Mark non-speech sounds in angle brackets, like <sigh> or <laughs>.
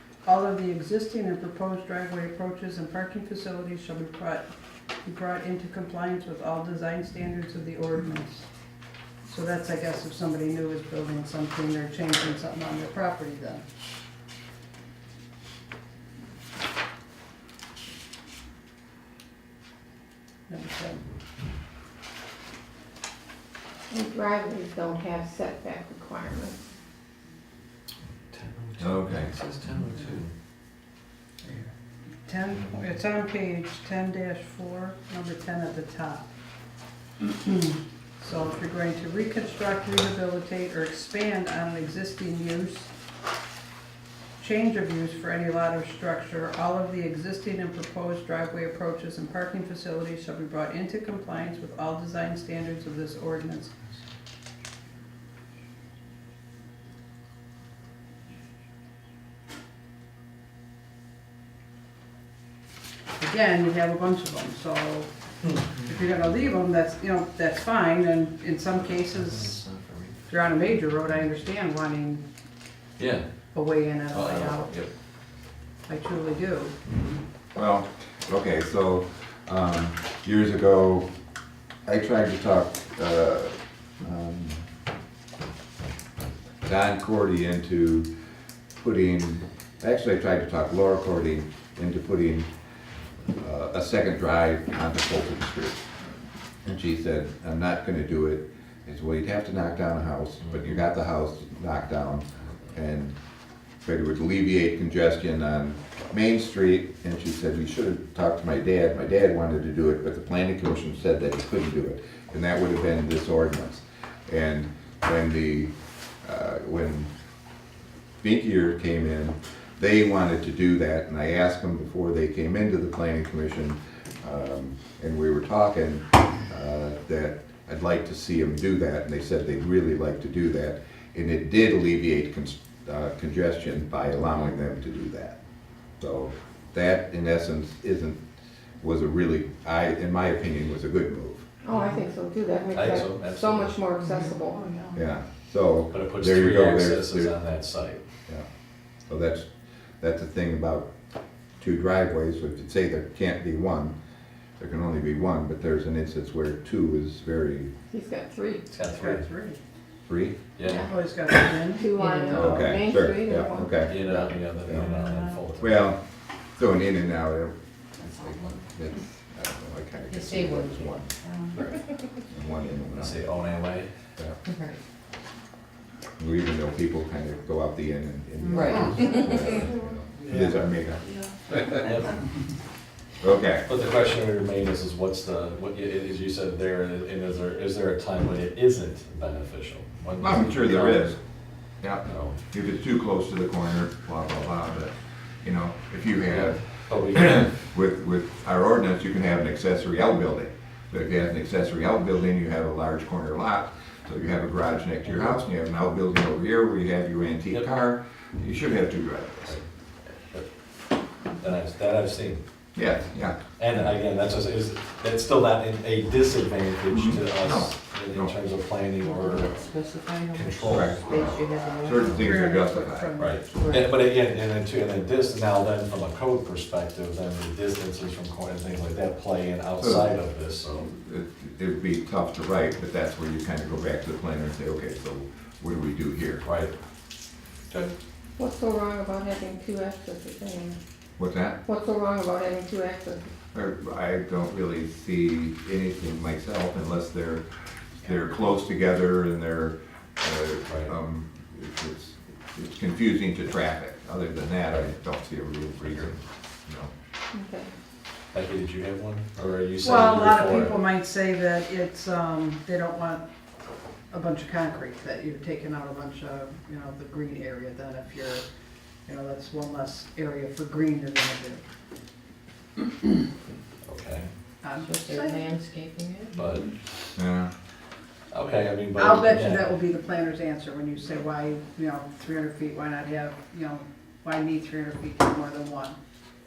All of the existing and proposed driveway approaches and parking facilities shall be brought, be brought into compliance with all design standards of the ordinance. So that's, I guess, if somebody new is building something or changing something on their property then. That was good. And driveways don't have setback requirements. Okay. It says ten oh two. Ten, it's on page ten four, number ten at the top. So if you're going to reconstruct, rehabilitate, or expand on an existing use, change of use for any lot or structure, all of the existing and proposed driveway approaches and parking facilities shall be brought into compliance with all design standards of this ordinance. Again, you have a bunch of them, so if you're gonna leave them, that's, you know, that's fine, and in some cases, That's not for me. if you're on a major road, I understand wanting Yeah. a way in and a Oh, way yeah, out, Yep. I truly do. Well, okay, so, um, years ago, I tried to talk, uh, um, Don Cordy into putting, actually I tried to talk Laura Cordy into putting, uh, a second drive onto Fulton Street. And she said, I'm not gonna do it. I said, well, you'd have to knock down a house, but you got the house knocked down and but it would alleviate congestion on Main Street, and she said, we should have talked to my dad, my dad wanted to do it, but the planning commission said that he couldn't do it, and that would have been this ordinance. And when the, uh, when Vinkier came in, they wanted to do that, and I asked them before they came into the planning commission, um, and we were talking, uh, that I'd like to see them do that, and they said they'd really like to do that, and it did alleviate cons- uh, congestion by allowing them to do that. So that, in essence, isn't, was a really, I, in my opinion, was a good move, Oh, I think so too, that makes I think that so, so much more accessible. Mm-hmm. Oh, yeah, so. But it puts there you three go, there's- accesses there- on that site. Yeah, so that's, that's the thing about two driveways, so if you say there can't be one, there can only be one, but there's an instance where two is very, He's got three, It's got three. Got three, three? Yeah. always got it in. two on Yeah. uh, Okay, Main sure, Street yeah, and one. okay. In and out, the other, in and out, and then Fulton. Well, going in and out, it- it's like, it's, I don't know, I kinda guess it was one. Right. One in and Let's out. say Onay <laughs> Way. yeah. We even know people kind of go out the end and. and- <laughs> Right. you know, It is our makeup. Yep. Okay, But the question we remain is, is what's the, what, i- i- as you said there, and is there, is there a time when it isn't beneficial? When does I'm it sure there become- is. Yeah. No. if it's too close to the corner, blah, blah, blah, but, you know, if you have, <clears throat> But we can, with, with our ordinance, you can have an accessory outbuilding. But if you have an accessory outbuilding, you have a large corner lot, so you have a garage next to your house, and you have an outbuilding over here where you have your antique Yep. car, you should have two driveways. that I've, that I've seen. Yes, yeah, And again, that's just, is, that's still not in- a disadvantage to us in- in Mm-hmm. No. terms of planning or, Specify how much space Control. you have in certain there. things are justified. right? And- But again, and then too, and then this, now then from a code perspective, then the distances from corner and things like that play in outside of this, so. It, it would be tough to write, but that's where you kind of go back to the planner and say, okay, so what do we do here? Right. Good. What's so wrong about having two accesses in there? What's that? What's so wrong about having two accesses? Or I don't really see anything myself unless they're, they're close together and they're, Right. uh, um, it's- it's, it's confusing to traffic. Other than that, I don't see a real reason, no. Okay. Becky, did you have one? Or are you saying? Well, a you're lot of for it? people might say that it's, um, they don't want a bunch of concrete, that you're taking out a bunch of, you know, the green area, then if you're, you know, that's one less area for green than they do. Okay, Um, Just their landscaping it. but, Yeah, okay, I mean, but. I'll bet you yeah. that will be the planner's answer when you say why, you know, three hundred feet, why not have, you know, why need three hundred feet for more than one?